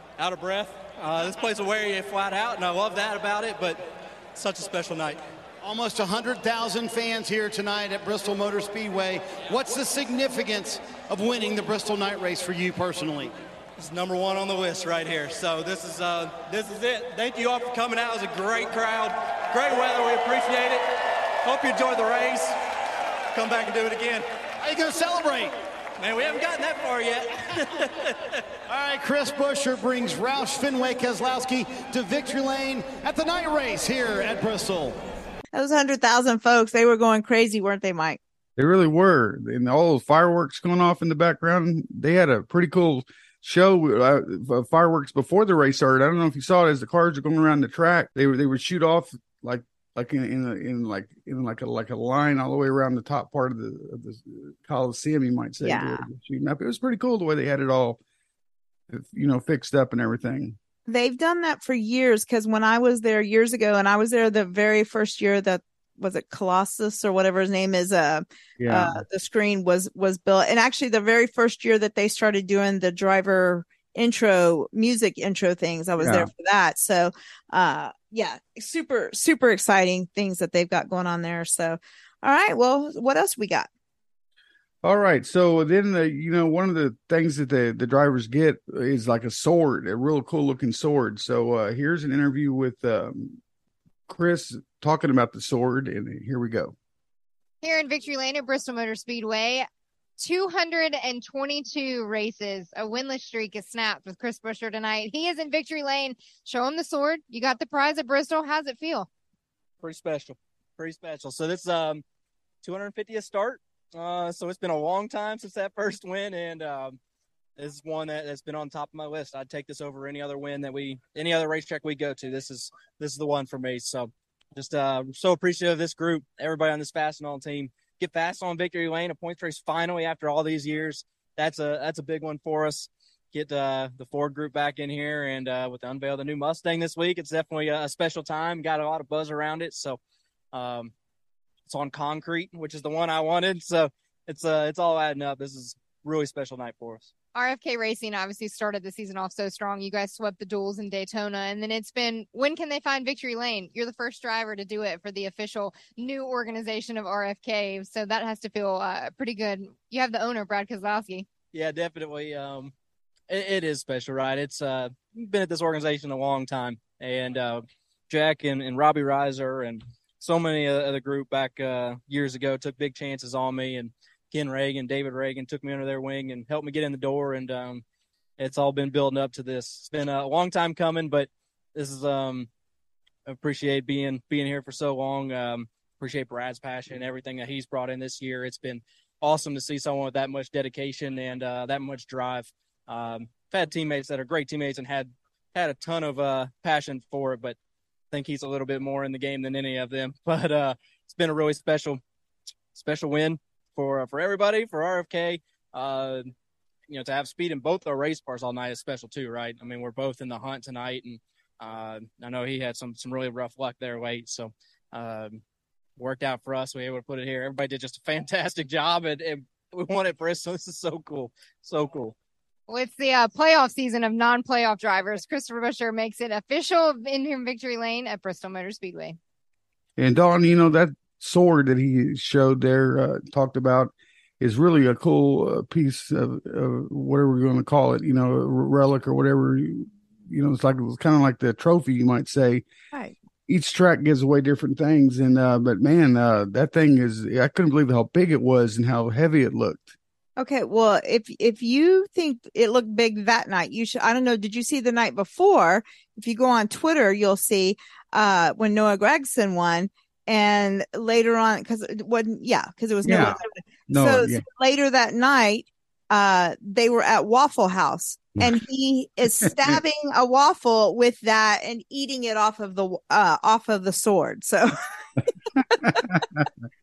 out of breath. Uh, this place will wear you flat out, and I love that about it. But such a special night. Almost 100,000 fans here tonight at Bristol Motor Speedway. What's the significance of winning the Bristol Night Race for you personally? It's number one on the list right here. So this is uh, this is it. Thank you all for coming out. It was a great crowd, great weather. We appreciate it. Hope you enjoyed the race. Come back and do it again. How you gonna celebrate? Man, we haven't gotten that far yet. all right, Chris Buescher brings Roush Fenway Keselowski to victory lane at the night race here at Bristol. Those hundred thousand folks, they were going crazy, weren't they, Mike? They really were, and all those fireworks going off in the background. They had a pretty cool show uh, fireworks before the race started. I don't know if you saw it as the cars are going around the track. They were they would shoot off like like in in, a, in like in like a like a line all the way around the top part of the of the Coliseum. You might say, yeah. shooting up. It was pretty cool the way they had it all, you know, fixed up and everything. They've done that for years because when I was there years ago, and I was there the very first year that was it Colossus or whatever his name is. Uh, Yeah. uh, the screen was was built, and actually the very first year that they started doing the driver intro music intro things, I was Yeah. there for that. So, uh, yeah, super super exciting things that they've got going on there. So, all right, well, what else we got? All right. So then the you know one of the things that the the drivers get is like a sword, a real cool looking sword. So uh here's an interview with um Chris talking about the sword and here we go. Here in Victory Lane at Bristol Motor Speedway, 222 races. A winless streak is snapped with Chris Buescher tonight. He is in Victory Lane. Show him the sword. You got the prize at Bristol. How's it feel? pretty special, pretty special. So this um 250th start. Uh, so it's been a long time since that first win, and um, this is one that, that's been on top of my list. I'd take this over any other win that we, any other racetrack we go to. This is this is the one for me. So just uh, so appreciative of this group, everybody on this Fastenal team. Get Fastenal victory lane, a points race finally after all these years. That's a that's a big one for us. Get uh, the Ford group back in here, and uh, with the unveil of the new Mustang this week, it's definitely a, special time. Got a lot of buzz around it, so um, it's on concrete, which is the one I wanted. So it's uh it's all adding up. This is really special night for us. RFK Racing obviously started the season off so strong. You guys swept the duels in Daytona, and then it's been when can they find victory lane? You're the first driver to do it for the official new organization of RFK, so that has to feel uh, pretty good. You have the owner, Brad Keselowski. Yeah, definitely. Um, it, it is special, right? It's uh been at this organization a long time, and uh, Jack and, and Robbie Reiser and so many of the group back uh, years ago took big chances on me, and Ken Ragan, David Ragan took me under their wing and helped me get in the door, and um, it's all been building up to this. It's been a long time coming, but this is um appreciate being being here for so long. Um, appreciate Brad's passion, everything that he's brought in this year. It's been awesome to see someone with that much dedication and uh, that much drive. Um, I've had teammates that are great teammates and had had a ton of uh, passion for it, but I think he's a little bit more in the game than any of them. But uh, it's been a really special special win for uh, for everybody for RFK. Uh, you know, to have speed in both our race cars all night is special too, right? I mean, we're both in the hunt tonight, and uh, I know he had some some really rough luck there late, so um, worked out for us. We were able to put it here. Everybody did just a fantastic job, and, and we won it for us. So this is so cool, so cool. Well, it's the uh, playoff season of non-playoff drivers. Christopher Buescher makes it official in victory lane at Bristol Motor Speedway. And Don, you know that sword that he showed there, uh, talked about, is really a cool uh, piece of, of whatever we're going to call it. You know, a relic or whatever. You, you know, it's like it was kind of like the trophy, you might say. Right. Each track gives away different things, and uh, but man, uh, that thing is I couldn't believe how big it was and how heavy it looked. Okay, well, if if you think it looked big that night, you should. I don't know. Did you see the night before? If you go on Twitter, you'll see uh when Noah Gragson won, and later on because it wasn't. Yeah, because it was Yeah. Noah. No, so, yeah. so later that night, uh, they were at Waffle House, and he is stabbing a waffle with that and eating it off of the uh off of the sword. So.